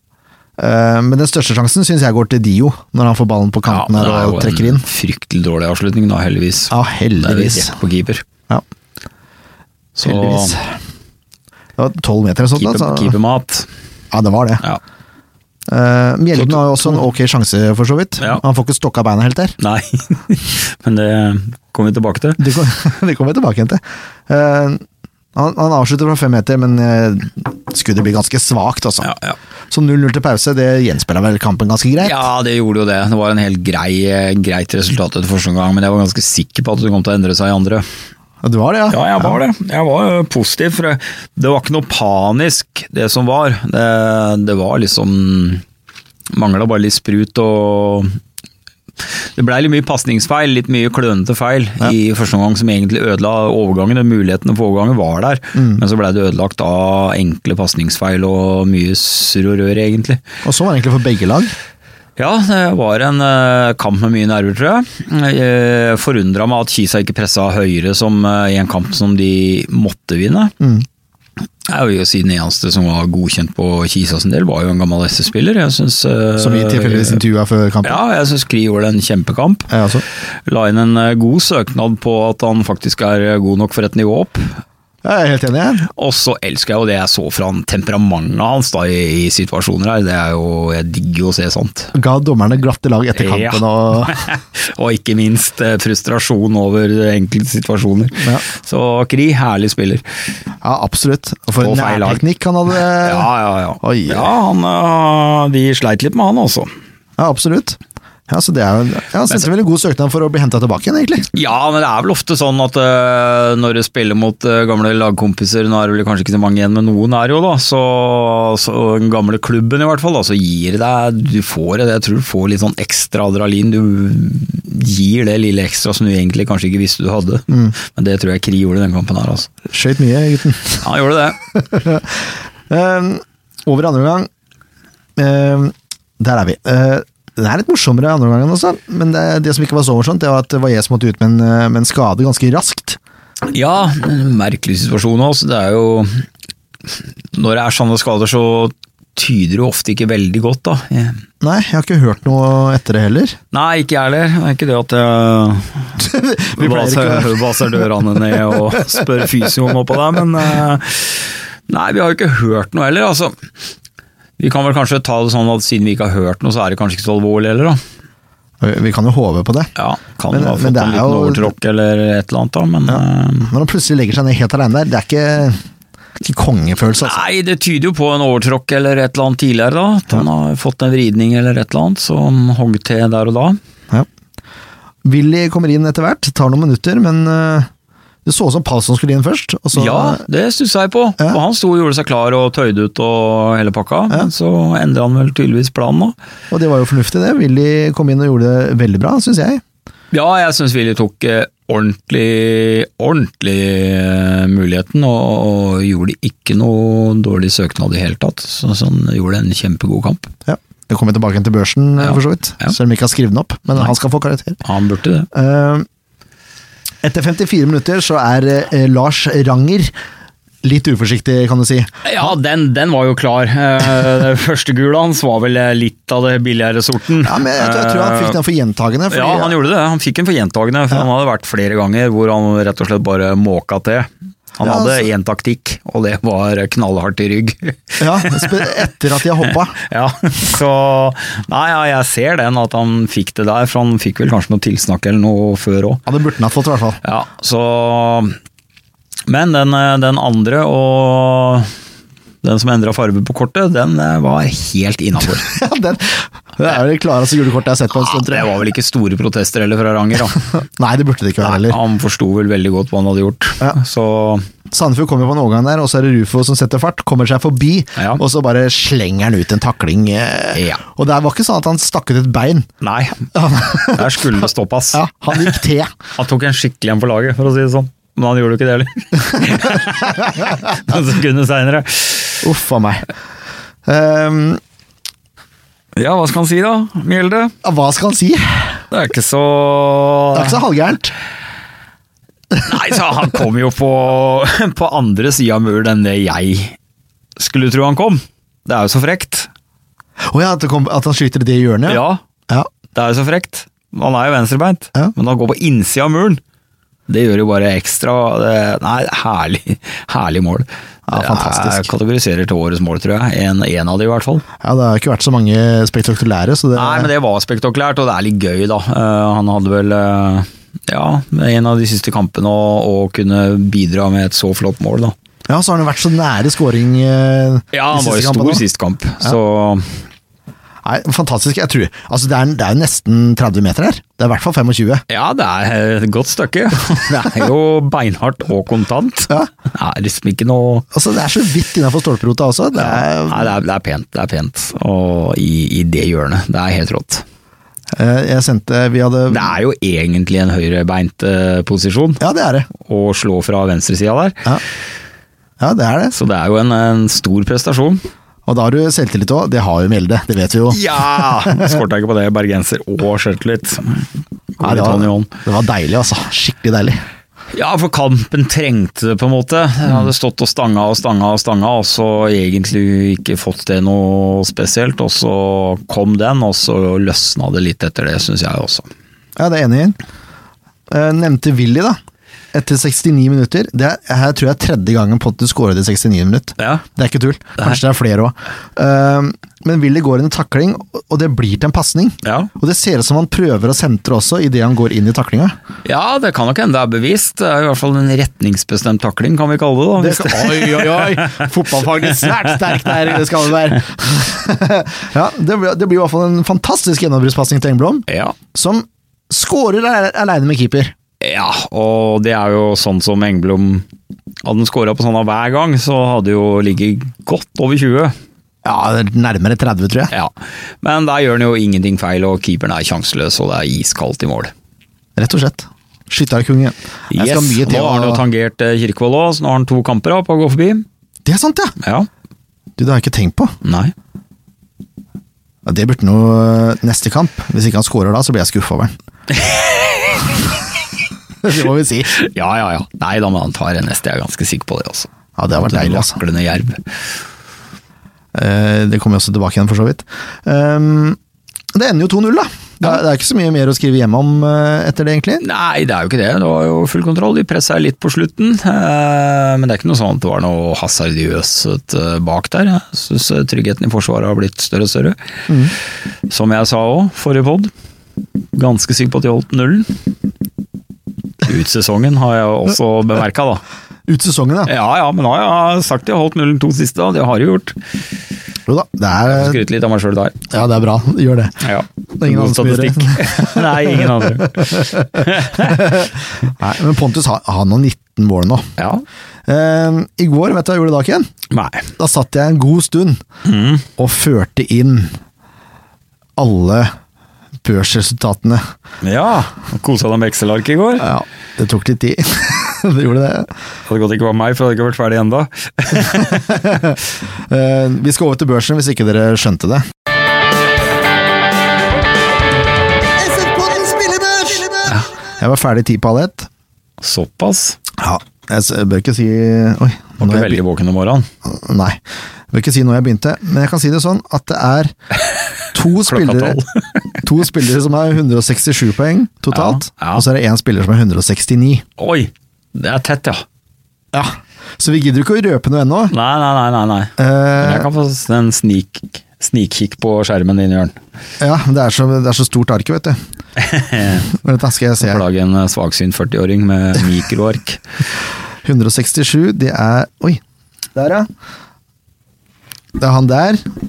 Eh, Men den største sjansen syns jeg går til Dio, når han får ballen på ja, kanten det er her og jo trekker en inn. fryktelig dårlig avslutning, da, heldigvis. Ja, Det er jo heldigvis. rett på keeper. Ja, Så heldigvis. Det var tolv meter eller sånt. keeper, da, så- keepermat. Ja, det var det. Ja. Eh, Mjelden har jo også en ok sjanse, for så vidt. Ja. Han får ikke stokka beina helt der. Nei, men det kommer vi tilbake til. Det kom- det kommer jeg tilbake igjen til. Eh, han, han avslutter fra fem meter, men eh, skuddet blir ganske svakt, altså. Ja, ja. Så 0-0 til pause, det gjenspeiler vel kampen ganske greit? Ja, det gjorde jo det. Det var en helt grei, eh, greit resultat etter første omgang, men jeg var ganske sikker på at det kom til å endre seg i andre. Det var det, ja. Ja, jeg var det. Jeg var eh, positiv, for det- det var ikke noe panisk, det som var. Det, det var liksom Mangla bare litt sprut og Det blei litt mye pasningsfeil, litt mye klønete feil i første omgang som egentlig ødela overgangen. og Mulighetene for overgangen var der, men så blei det ødelagt av enkle pasningsfeil og mye surr og rør, egentlig. Og så var det egentlig for begge lag. Ja, det var en eh, kamp med mye nerver, tror jeg. Uh, Forundra meg at Kisa ikke pressa høyere som, eh, i en kamp som de måtte vinne. Mm. Jeg vil jo si Den eneste som var godkjent på Kisa sin del, var jo en gammel SS-spiller. Jeg synes, eh, Som vi tilfeldigvis intervjua før kampen. Ja, jeg syns Kri gjorde en kjempekamp. Jeg også. La inn en eh, god søknad på at han faktisk er eh, god nok for et nivå opp. Jeg er helt enig. jeg. Og så elsker jeg jo det jeg så fra han, temperamentet hans da, i, i situasjoner her. Det er jo, Jeg digger jo å se sånt. Ga dommerne glatte lag etter Ja. kampen og og ikke minst eh, frustrasjon over enkelte situasjoner. Ja. Så Kri, herlig spiller. Ja, absolutt. Og For På en feil lag. nærteknikk han hadde. Ja, ja, ja. Oi. ja han, eh, de sleit litt med han også. Ja, absolutt. Ja, så det er jo, ja, Han sendte vel en god søknad for å bli henta tilbake igjen, egentlig. Ja, men det er vel ofte sånn at eh, når du spiller mot eh, gamle lagkompiser, nå er det vel kanskje ikke så mange igjen, men noen er jo da, så, så den gamle klubben i hvert fall, da, så gir det deg, du får det, jeg tror du får litt sånn ekstra adrenalin, du gir det lille ekstra som du egentlig kanskje ikke visste du hadde, Mm. men det tror jeg Kri gjorde i den kampen her, altså. Skøyt mye, gutten. Ja, han gjorde det. Ehm, over andre omgang Ehm, Der er vi. Eh, det er litt morsommere andre omgangen også, men det, det som ikke var så morsomt, det var at Valles måtte ut med en, eh, med en skade ganske raskt. Ja, en merkelig situasjon også. Det er jo Når det er sånne skader, så tyder det jo ofte ikke veldig godt, da. Nei, jeg har ikke hørt noe etter det heller. Nei, ikke jeg heller. Det er ikke det at jeg Vi pleier ikke baser, baser dørene ned og spør fysioen oppå der, men eh, Nei, vi har jo ikke hørt noe heller, altså. Vi kan vel kanskje ta det sånn at siden vi ikke har hørt noe, så er det kanskje ikke så alvorlig heller, da. å- Vi kan jo håpe på det. Ja, kan Men- jo ha men fått det en er liten jo- overtråkk eller et eller annet, da, men eh, Når han plutselig legger seg ned helt alene der, det er ikke, ikke kongefølelse, altså. Nei, det tyder jo på en overtråkk eller et eller annet tidligere, da. At han har fått en vridning eller et eller annet som hogg til der og da. Ja. Willy kommer inn etter hvert, tar noen minutter, men eh, det så ut som Palsson skulle inn først. Og så, ja, det stussa jeg på. Ja. Og han sto og gjorde seg klar og tøyde ut og hele pakka. Men så endra han vel tydeligvis planen, da. Og det var jo fornuftig, det. Willy kom inn og gjorde det veldig bra, syns jeg. Ja, jeg syns Willy tok eh, ordentlig, ordentlig eh, muligheten, og, og gjorde ikke noe dårlig søknad i hele tatt. Så, så han gjorde en kjempegod kamp. Ja. Det kommer jeg tilbake til børsen, Ja. for så vidt. Ja. Selv om jeg ikke har skrevet den opp, men han skal få karakter. Han burde det. Eh, etter 54 minutter så er eh, Lars Ranger litt uforsiktig, kan du si. Ja, den, den var jo klar. Eh, Første gula hans var vel eh, litt av det billigere sorten. Eh, Ja, men jeg, tror- jeg tror han fikk den for gjentagende. fordi- Ja, han gjorde det. Han fikk en for gjentagende. For Han hadde vært flere ganger hvor han rett og slett bare måka til. Han Ja, hadde altså- én taktikk, og det var knallhardt i rygg. Ja, spe- etter at de har hoppa. Ja, så Nei, ja, jeg ser den, at han fikk det der. For han fikk vel kanskje noe tilsnakk eller noe før òg. Ja, det burde han ha fått, i hvert fall. Ja, så Men den, eh, den andre og den som endra farge på kortet, den eh, var helt innafor. Ja, den, det er jo det klareste gule kortet jeg har sett på en Ja, stund, tror det jeg. var vel ikke store protester heller fra Ranger. Da. Nei, det burde det ikke være heller. Han forsto vel veldig godt hva han hadde gjort. Ja. Så Sandefjord kommer på en overgang der, og så er det Rufo som setter fart, kommer seg forbi, Ja. og så bare slenger han ut en takling. eh, Ja. Og der var ikke sånn at han stakk ut et bein. nei, der skulle det stoppes. Ja, han gikk til. Han tok en skikkelig en på laget, for å si det sånn. Men han gjorde jo ikke det heller. Noen sekunder seinere. Uff a meg. Ehm, Ja, hva skal han si da, Mjelde? hva skal han si? Det er ikke så Det er ikke så halvgærent. Nei, så han kom jo på, på andre sida av muren enn det jeg skulle tro han kom. Det er jo så frekt. Å ja, at, det kom, at han skyter i det hjørnet? Ja, ja. det er jo så frekt. Han er jo venstrebeint, Ja. men han går på innsida av muren. Det gjør jo bare ekstra det, Nei, herlig, herlig mål. Ja, fantastisk. Jeg kategoriserer til årets mål, tror jeg. En, en av de, i hvert fall. Ja, Det har ikke vært så mange spektakulære, så det, Nei, men det var spektakulært, og det er litt gøy, da. Eh, han hadde vel eh, ja, en av de siste kampene å, å kunne bidra med et så flott mål, da. Ja, så har han vært så nære scoring eh, de Ja, han var siste jo kampene stor også. sist kamp, så Nei, fantastisk. Jeg tror Altså, det er, det er nesten 30 meter her. Det er i hvert fall 25. ja, det er et godt stykke. Det er jo beinhardt og kontant. Ja. Det er liksom ikke noe Altså, det er så vidt innafor stolperota også. Det er, Nei, det er, det er pent, det er pent. Og i, i det hjørnet. Det er helt rått. eh, jeg sendte Vi hadde Det er jo egentlig en høyrebeint eh, posisjon Ja, det er det. å slå fra venstresida der, Ja. ja, det er det. så det er jo en, en stor prestasjon. Og da har du selvtillit òg. Det har jo Mjelde, det vet vi jo. Ja! Skorta ikke på det, bergenser og skjørtlitt. Nei, det, var, det var deilig, altså. Skikkelig deilig. Ja, for kampen trengte det, på en måte. Jeg hadde stått og stanga og stanga og stanga, og så egentlig ikke fått til noe spesielt. Og så kom den, og så løsna det litt etter det, syns jeg også. Ja, det er jeg enig i. Eh, Nevnte Willy, da. Etter 69 minutter. Det er, her tror jeg er tredje gangen Pontus skåret i 69 minutt. Ja. Det er ikke tull. Kanskje det er flere òg. Men Willy går inn i takling, og det blir til en pasning. Ja. Og det ser ut som han prøver å sentre også, idet han går inn i taklinga. Ja, det kan nok hende det er bevisst. Det er i hvert fall en retningsbestemt takling, kan vi kalle det. da. Det hvis skal, oi, oi, oi! Fotballfaglig svært sterk der, det skal det være. ja, det blir, det blir i hvert fall en fantastisk gjennombruddspasning til Engblom, det- Ja. som skårer ale- aleine med keeper. ja, og det er jo sånn som Engblom Hadde han scora på sånne hver gang, så hadde jo ligget godt over 20. Ja, det er nærmere 30, tror jeg. Ja, Men der gjør han jo ingenting feil, og keeperen er sjanseløs, og det er iskaldt i mål. Rett og slett. Skytterkongen. Jeg Yes, skal mye til Nå har han jo å- tangert eh, Kirkevold òg, så nå har han to kamper da, på å gå forbi. Det er sant, ja! Ja, Du, det har jeg ikke tenkt på. nei. Ja, det burde noe neste kamp. Hvis ikke han scorer da, så blir jeg skuffa over han. det må vi si. Ja, ja, ja. Nei da, men han tar en neste, jeg er ganske sikker på det også. Ja, det har vært deilig, altså. Vaklende jerv. Eh, Det kommer jo også tilbake igjen, for så vidt. Um, Det ender jo 2-0, da. Det er, det er ikke så mye mer å skrive hjemme om eh, etter det, egentlig. Nei, det er jo ikke det. Det var jo full kontroll. De pressa litt på slutten. eh, Men det er ikke noe sånn at det var noe hasardiøst eh, bak der. Jeg syns tryggheten i Forsvaret har blitt større og større. Mm. Som jeg sa òg, forrige pod. Ganske sikker på at de holdt nullen. Ut sesongen har jeg også bemerka, da. Ut sesongen, da. Ja ja, men nå har jeg sagt de har holdt nullen to siste, da. Det har de gjort. Jo da, det er, Skryte litt av meg sjøl der. ja, det er bra. Gjør det. Ja. er ingen God andre som gjør det. statistikk. Nei, ingen andre. Nei, men Pontus har, han har 19 mål nå. Ja. Eh, I går, vet du hva jeg gjorde da, Ken? Nei. Da satt jeg en god stund og førte inn alle børsresultatene. Ja. Kosa deg med Excel-arket i går? Ja, det tok litt tid. det gjorde det. Hadde godt det ikke var meg, for jeg hadde ikke vært ferdig ennå. Eh, vi skal over til børsen hvis ikke dere skjønte det. Jeg var ferdig ti på halv ett. Såpass. Ja, jeg s- bør ikke si Oi. Var nå ikke er jeg veldig våken om morgenen. be- Nei. Jeg bør ikke si når jeg begynte, men jeg kan si det sånn at det er to spillere To spillere som har 167 poeng totalt, Ja, ja. og så er det én spiller som har 169. Oi! Det er tett, ja. Ja. Så vi gidder ikke å røpe noe ennå. Nei, nei, nei. nei, nei. Men Eh, Jeg kan få en snik, snikkikk på skjermen din, Jørn. ja, men det er, så, det er så stort ark, vet du. Men dette skal jeg se. Plage en eh, svaksynt 40-åring med mikroark. 167, det er Oi! Der, ja. Det er han der.